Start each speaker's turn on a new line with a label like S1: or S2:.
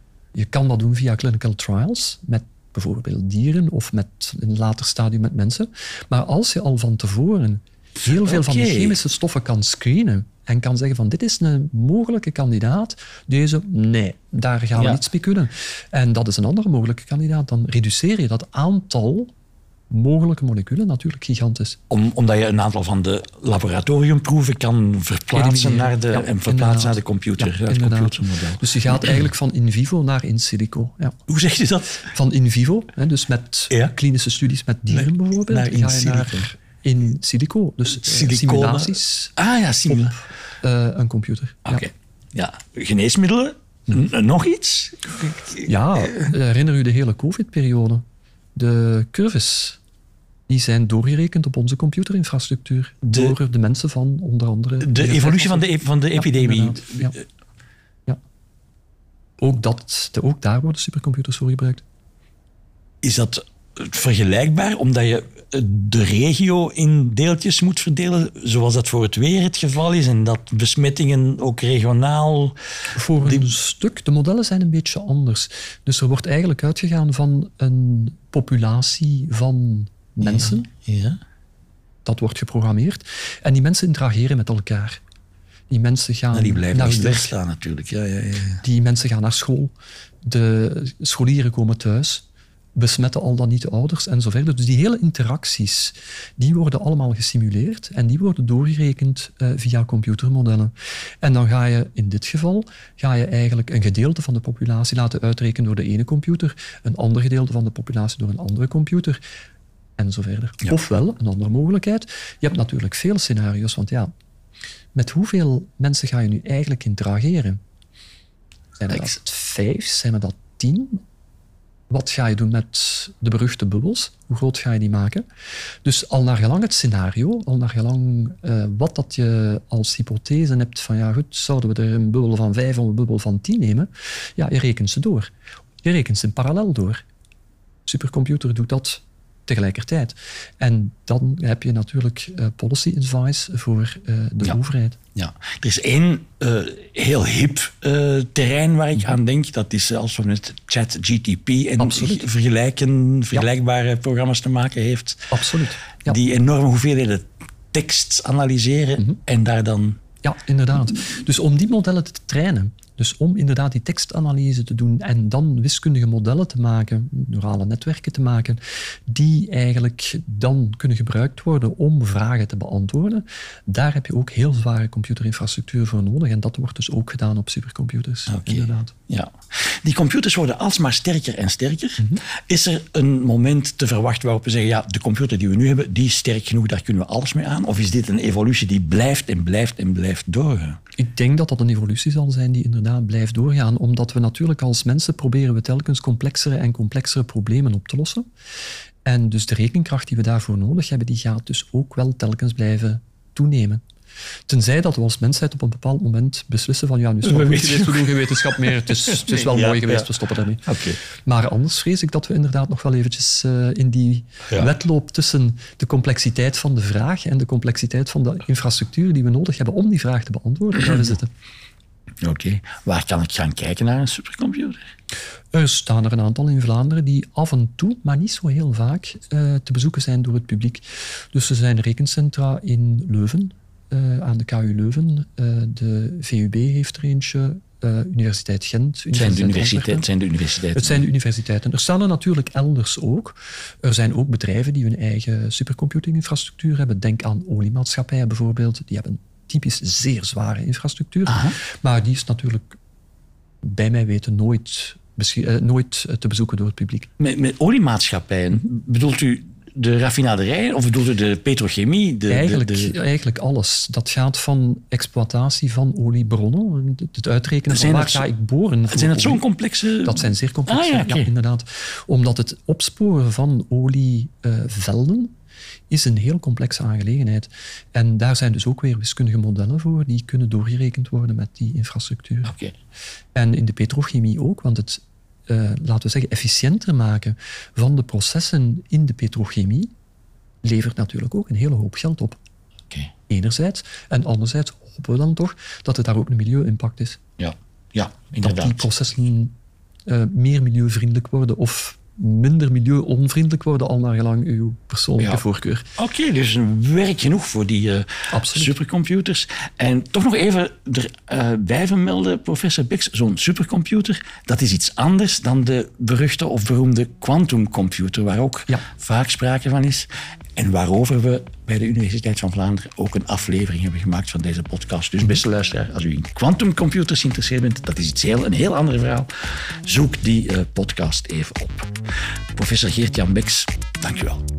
S1: Je kan dat doen via clinical trials, met bijvoorbeeld dieren of met in een later stadium met mensen. Maar als je al van tevoren heel veel van de chemische stoffen kan screenen en kan zeggen van dit is een mogelijke kandidaat, deze, nee, daar gaan we
S2: Ja.
S1: niets mee kunnen. En dat is een andere mogelijke kandidaat, dan reduceer je dat aantal mogelijke moleculen natuurlijk gigantisch.
S2: Om, omdat je een aantal van de laboratoriumproeven kan verplaatsen naar de,
S1: Ja,
S2: en verplaatsen naar de computer,
S1: Ja,
S2: naar het
S1: inderdaad.
S2: computermodel.
S1: Dus je gaat eigenlijk van in vivo naar in silico. Ja.
S2: Hoe zeg je dat?
S1: Van in vivo, hè, dus met klinische studies met dieren
S2: Naar-
S1: bijvoorbeeld,
S2: naar in
S1: ga je
S2: silico.
S1: naar in silico. Dus eh, simulaties
S2: Ah ja, simula.
S1: eh, een computer. Ja.
S2: Oké. Ja. Geneesmiddelen? N- Nog iets?
S1: Ja, herinner u de hele COVID-periode? De curves, die zijn doorgerekend op onze computerinfrastructuur.
S2: De-
S1: door de mensen van onder andere...
S2: De evolutie van de, e- van de
S1: Ja,
S2: epidemie.
S1: inderdaad. Ja. Ja. Ook, dat, ook daar worden supercomputers voor gebruikt.
S2: Is dat vergelijkbaar, omdat je de regio in deeltjes moet verdelen, zoals dat voor het weer het geval is, en dat besmettingen ook regionaal...
S1: Voor een stuk, de modellen zijn een beetje anders. Dus er wordt eigenlijk uitgegaan van een populatie van mensen.
S2: Ja.
S1: Dat wordt geprogrammeerd. En die mensen interageren met elkaar. Die mensen gaan
S2: En die blijven
S1: naar
S2: stilstaan natuurlijk. Ja, ja, ja.
S1: Die mensen gaan naar school. De scholieren komen thuis, besmetten al dan niet de ouders en zo verder. Dus die hele interacties, die worden allemaal gesimuleerd en die worden doorgerekend eh, via computermodellen. En dan ga je in dit geval ga je eigenlijk een gedeelte van de populatie laten uitrekenen door de ene computer, een ander gedeelte van de populatie door een andere computer en zo verder. Ofwel, een andere mogelijkheid, je hebt natuurlijk veel scenario's, want ja, met hoeveel mensen ga je nu eigenlijk interageren? Zijn er dat vijf? Zijn er dat tien? wat ga je doen met de beruchte bubbels? Hoe groot ga je die maken? Dus al naar gelang het scenario, al naar gelang uh, wat dat je als hypothese hebt van ja goed, zouden we er een bubbel van 5 of een bubbel van 10 nemen? Ja, je rekent ze door. Je rekent ze in parallel door. Supercomputer doet dat tegelijkertijd. En dan heb je natuurlijk uh, policy advice voor uh, de
S2: ja.
S1: overheid.
S2: Ja, er is één uh, heel hip terrein waar ik aan denk. Dat is als we met ChatGTP en vergelijken, vergelijkbare ja. programma's te maken heeft.
S1: Absoluut. Ja.
S2: Die enorme hoeveelheden tekst analyseren mm -hmm. en daar dan...
S1: Ja, inderdaad. Dus om die modellen te trainen, dus om inderdaad die tekstanalyse te doen en dan wiskundige modellen te maken, neurale netwerken te maken, die eigenlijk dan kunnen gebruikt worden om vragen te beantwoorden, daar heb je ook heel zware computerinfrastructuur voor nodig. En dat wordt dus ook gedaan op supercomputers.
S2: Okay.
S1: Inderdaad.
S2: Ja. Die computers worden alsmaar sterker en sterker. Mm -hmm. Is er een moment te verwachten waarop we zeggen, ja, de computer die we nu hebben, die is sterk genoeg, daar kunnen we alles mee aan? Of is dit een evolutie die blijft en blijft en blijft doorgaan?
S1: Ik denk dat dat een evolutie zal zijn die inderdaad blijft doorgaan, omdat we natuurlijk als mensen proberen we telkens complexere en complexere problemen op te lossen. En dus de rekenkracht die we daarvoor nodig hebben, die gaat dus ook wel telkens blijven toenemen. Tenzij dat we als mensheid op een bepaald moment beslissen van ja, nu stoppen we, we doen geen wetenschap meer, het is, het is wel mooi geweest,
S2: ja.
S1: we stoppen daarmee.
S2: Okay.
S1: Maar anders vrees ik dat we inderdaad nog wel eventjes uh, in die ja. wedloop tussen de complexiteit van de vraag en de complexiteit van de infrastructuur die we nodig hebben om die vraag te beantwoorden blijven zitten.
S2: Oké, okay. waar kan ik gaan kijken naar een supercomputer?
S1: Er staan er een aantal in Vlaanderen die af en toe, maar niet zo heel vaak, uh, te bezoeken zijn door het publiek. Dus er zijn rekencentra in Leuven, uh, aan de KU Leuven. Uh, de VUB heeft er eentje. Universiteit Gent.
S2: Het zijn, de universiteit, zijn de universiteiten.
S1: Het zijn de universiteiten. Er staan er natuurlijk elders ook. Er zijn ook bedrijven die hun eigen supercomputinginfrastructuur hebben. Denk aan oliemaatschappijen bijvoorbeeld. Die hebben typisch zeer zware infrastructuur.
S2: Aha.
S1: Maar die is natuurlijk bij mij weten nooit, uh, nooit te bezoeken door het publiek.
S2: Met, met oliemaatschappijen bedoelt u de raffinaderij of bedoelt u de petrochemie? De,
S1: eigenlijk,
S2: de, de...
S1: eigenlijk alles. Dat gaat van exploitatie van oliebronnen, het uitrekenen van waar ga ik boren.
S2: Zijn dat zo'n complexe...
S1: Dat zijn zeer complexe,
S2: ah, ja, okay.
S1: ja, inderdaad. Omdat het opsporen van olievelden is een heel complexe aangelegenheid. En daar zijn dus ook weer wiskundige modellen voor die kunnen doorgerekend worden met die infrastructuur.
S2: Okay.
S1: En in de petrochemie ook, want het uh, laten we zeggen, efficiënter maken van de processen in de petrochemie levert natuurlijk ook een hele hoop geld op.
S2: Okay.
S1: Enerzijds. En anderzijds hopen we dan toch dat het daar ook een milieu-impact is.
S2: Ja, ja inderdaad.
S1: Dat die processen uh, meer milieuvriendelijk worden of minder milieu-onvriendelijk worden, al naar gelang uw persoonlijke
S2: Ja.
S1: voorkeur.
S2: Oké, dus werk genoeg voor die eh, supercomputers. En toch nog even erbij vermelden, professor Bix, zo'n supercomputer, dat is iets anders dan de beruchte of beroemde quantumcomputer, waar ook
S1: Ja.
S2: vaak sprake van is. En waarover we bij de Universiteit van Vlaanderen ook een aflevering hebben gemaakt van deze podcast. Dus beste luisteraar, als u in quantumcomputers geïnteresseerd bent, dat is iets heel, een heel ander verhaal. Zoek die eh, podcast even op. Professor Geert-Jan Beks, dank u wel.